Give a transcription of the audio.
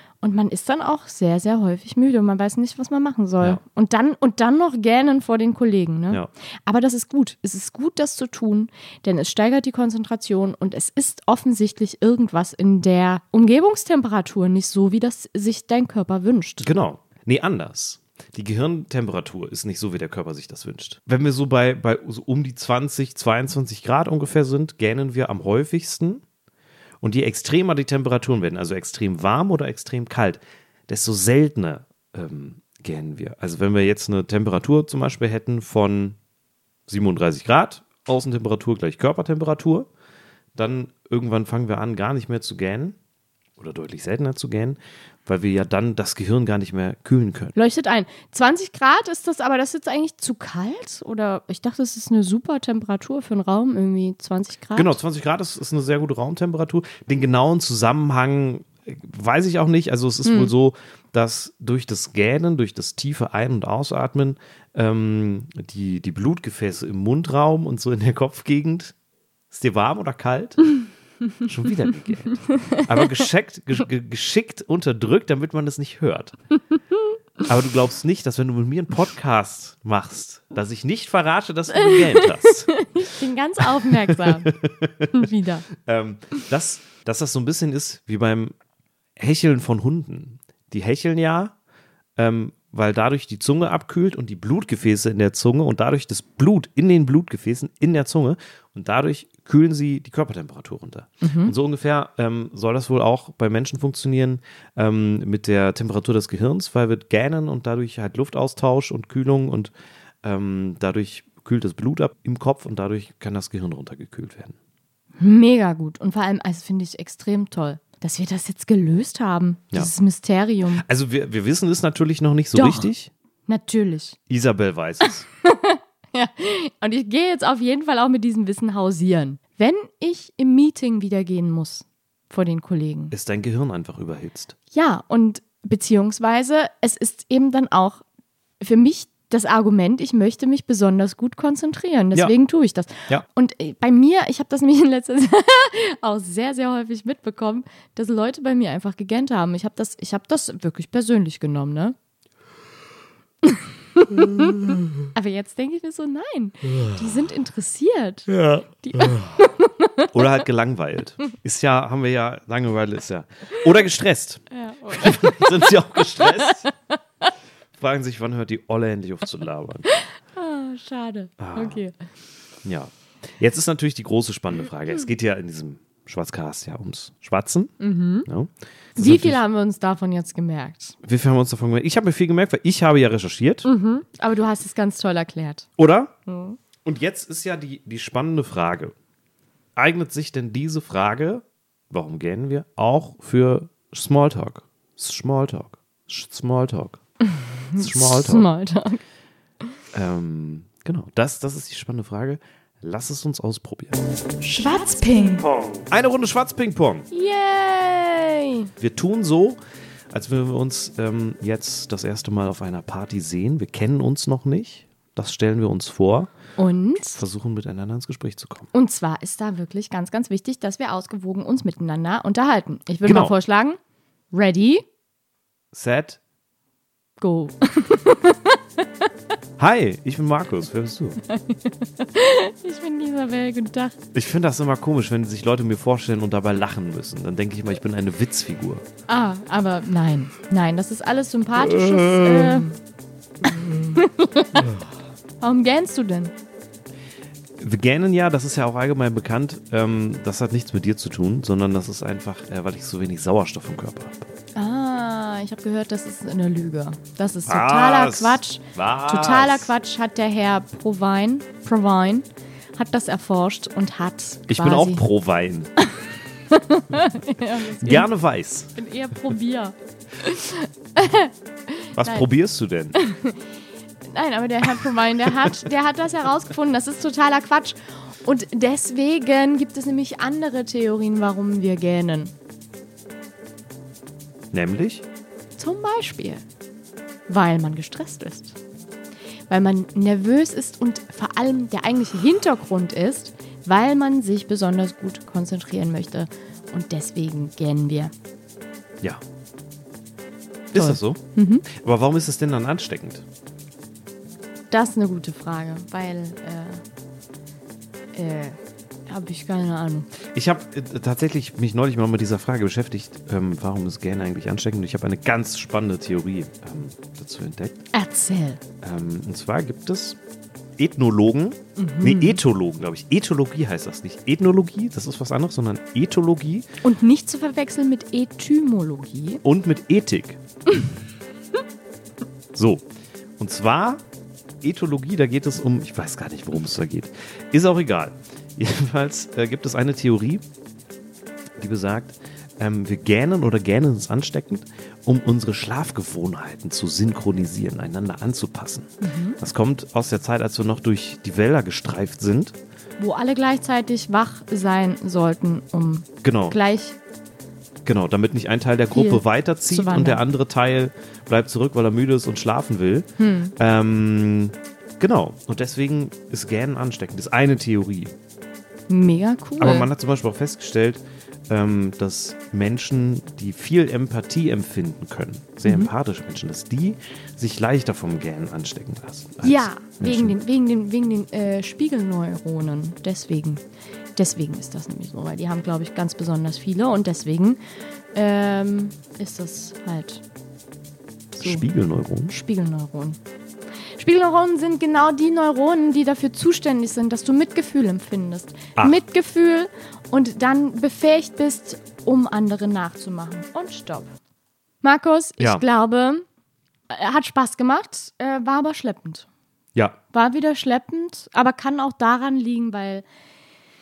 Und man ist dann auch sehr, sehr häufig müde und man weiß nicht, was man machen soll. Ja. Und, dann, und dann noch gähnen vor den Kollegen. Ne? Ja. Aber das ist gut. Es ist gut, das zu tun, denn es steigert die Konzentration und es ist offensichtlich irgendwas in der Umgebungstemperatur nicht so, wie das sich dein Körper wünscht. Genau. Nee, anders. Die Gehirntemperatur ist nicht so, wie der Körper sich das wünscht. Wenn wir so bei, bei so um die 20, 22 Grad ungefähr sind, gähnen wir am häufigsten. Und je extremer die Temperaturen werden, also extrem warm oder extrem kalt, desto seltener ähm, gähnen wir. Also wenn wir jetzt eine Temperatur zum Beispiel hätten von 37 Grad, Außentemperatur gleich Körpertemperatur, dann irgendwann fangen wir an, gar nicht mehr zu gähnen oder deutlich seltener zu gähnen, weil wir ja dann das Gehirn gar nicht mehr kühlen können. Leuchtet ein. 20 Grad ist das, aber das ist jetzt eigentlich zu kalt? Oder ich dachte, es ist eine super Temperatur für einen Raum, irgendwie 20 Grad. Genau, 20 Grad ist, ist eine sehr gute Raumtemperatur. Den genauen Zusammenhang äh, weiß ich auch nicht. Also es ist wohl so, dass durch das Gähnen, durch das tiefe Ein- und Ausatmen ähm, die, die Blutgefäße im Mundraum und so in der Kopfgegend, ist dir warm oder kalt? Schon wieder gegähnt. Aber geschickt, ge- ge- geschickt unterdrückt, damit man es nicht hört. Aber du glaubst nicht, dass wenn du mit mir einen Podcast machst, dass ich nicht verrate, dass du gegähnt hast. Ich bin ganz aufmerksam. Wieder. ähm, dass, dass das so ein bisschen ist wie beim Hecheln von Hunden. Die hecheln ja, ähm, weil dadurch die Zunge abkühlt und die Blutgefäße in der Zunge und dadurch das Blut in den Blutgefäßen in der Zunge und dadurch kühlen sie die Körpertemperatur runter. Und so ungefähr ähm, soll das wohl auch bei Menschen funktionieren ähm, mit der Temperatur des Gehirns, weil wir gähnen und dadurch halt Luftaustausch und Kühlung und ähm, dadurch kühlt das Blut ab im Kopf und dadurch kann das Gehirn runtergekühlt werden. Mega gut. Und vor allem, also finde ich extrem toll, dass wir das jetzt gelöst haben. Ja. Dieses Mysterium. Also wir, wir wissen es natürlich noch nicht so Doch. richtig. Natürlich. Isabel weiß es. Und ich gehe jetzt auf jeden Fall auch mit diesem Wissen hausieren. Wenn ich im Meeting wieder gehen muss vor den Kollegen. Ist dein Gehirn einfach überhitzt? Ja, und beziehungsweise es ist eben dann auch für mich das Argument, ich möchte mich besonders gut konzentrieren. Deswegen tue ich das. Ja. Und äh, bei mir, ich habe das nämlich in letzter Zeit auch sehr, sehr häufig mitbekommen, dass Leute bei mir einfach gegähnt haben. Ich habe das, ich habe das wirklich persönlich genommen, ne? Aber jetzt denke ich mir so, nein, die sind interessiert. Oder halt gelangweilt. Ist ja, haben wir ja, Langeweile ist ja. Oder gestresst. Sind sie auch gestresst? Fragen sich, wann hört die Olle endlich auf zu labern? Ah, schade. Okay. Ja. Jetzt ist natürlich die große spannende Frage. Es geht ja in diesem Schwarzcast ja ums Schwatzen. Ja. Das ist Mhm. Wie viel natürlich- haben wir uns davon jetzt gemerkt? Wie viel haben wir uns davon gemerkt? Ich habe mir viel gemerkt, weil ich habe ja recherchiert. Aber du hast es ganz toll erklärt. Oder? Mhm. Und jetzt ist ja die, die spannende Frage. Eignet sich denn diese Frage, warum gähnen wir, auch für Smalltalk? Smalltalk. Sch- Smalltalk. Smalltalk. Smalltalk. Ähm, genau, das, das ist die spannende Frage. Lass es uns ausprobieren. Schwarzping. Eine Runde Schwarz-Ping-Pong. Yay! Wir tun so, als würden wir uns ähm, jetzt das erste Mal auf einer Party sehen. Wir kennen uns noch nicht. Das stellen wir uns vor. Und? Versuchen miteinander ins Gespräch zu kommen. Und zwar ist da wirklich ganz, ganz wichtig, dass wir ausgewogen uns miteinander unterhalten. Ich würde Genau. mal vorschlagen, ready, Set, go. Hi, ich bin Markus. Wer bist du? Ich bin Isabel, guten Tag. Ich finde das immer komisch, wenn sich Leute mir vorstellen und dabei lachen müssen. Dann denke ich mal, ich bin eine Witzfigur. Ah, aber nein, nein, das ist alles sympathisches. Äh. Warum gähnst du denn? Wir gähnen ja, das ist ja auch allgemein bekannt. Ähm, das hat nichts mit dir zu tun, sondern das ist einfach, äh, weil ich so wenig Sauerstoff im Körper habe. Ah, ich habe gehört, das ist eine Lüge. Das ist totaler Was? Quatsch. Was? Totaler Quatsch hat der Herr Provine, Provine hat das erforscht und hat Ich quasi bin auch pro Wein. Gerne weiß. Ich bin eher Probier. Was Nein. probierst du denn? Nein, aber der Herr Provine, der hat, der hat das herausgefunden. Das ist totaler Quatsch. Und deswegen gibt es nämlich andere Theorien, warum wir gähnen. Nämlich? Zum Beispiel, weil man gestresst ist. Weil man nervös ist und vor allem der eigentliche Hintergrund ist, weil man sich besonders gut konzentrieren möchte. Und deswegen gähnen wir. Ja. Ist das so? Mhm. Aber warum ist es denn dann ansteckend? Das ist eine gute Frage, weil, äh, äh, habe ich keine Ahnung. Ich habe äh, tatsächlich mich neulich mal mit dieser Frage beschäftigt, ähm, warum ist Gähnen eigentlich ansteckend? Und ich habe eine ganz spannende Theorie ähm, dazu entdeckt. Erzähl. Ähm, und zwar gibt es Ethnologen, nee, Ethologen, glaube ich. Ethologie heißt das nicht. Ethnologie, das ist was anderes, sondern Ethologie Und nicht zu verwechseln mit Etymologie. und mit Ethik. so, und zwar Ethologie, da geht es um, ich weiß gar nicht, worum es da geht. Ist auch egal. Jedenfalls äh, gibt es eine Theorie, die besagt, ähm, wir gähnen oder gähnen ist ansteckend, um unsere Schlafgewohnheiten zu synchronisieren, einander anzupassen. Das kommt aus der Zeit, als wir noch durch die Wälder gestreift sind. Wo alle gleichzeitig wach sein sollten, um Genau. gleich Genau, damit nicht ein Teil der Gruppe Viel weiterzieht zu wandern. und der andere Teil bleibt zurück, weil er müde ist und schlafen will. Hm. Ähm, genau, und deswegen ist Gähnen ansteckend. Das ist eine Theorie. mega cool. Aber man hat zum Beispiel auch festgestellt, ähm, dass Menschen, die viel Empathie empfinden können, sehr Mhm. empathische Menschen, dass die sich leichter vom Gähnen anstecken lassen. als Ja, wegen Menschen. den, wegen den, wegen den äh, Spiegelneuronen. Deswegen. Deswegen ist das nämlich so, weil die haben, glaube ich, ganz besonders viele und deswegen ähm, ist das halt so. Spiegelneuronen. Spiegelneuronen. Spiegelneuronen sind genau die Neuronen, die dafür zuständig sind, dass du Mitgefühl empfindest. Ah. Mitgefühl und dann befähigt bist, um andere nachzumachen. Und stopp. Markus, Ja. ich glaube, äh, hat Spaß gemacht, äh, war aber schleppend. Ja, War wieder schleppend, aber kann auch daran liegen, weil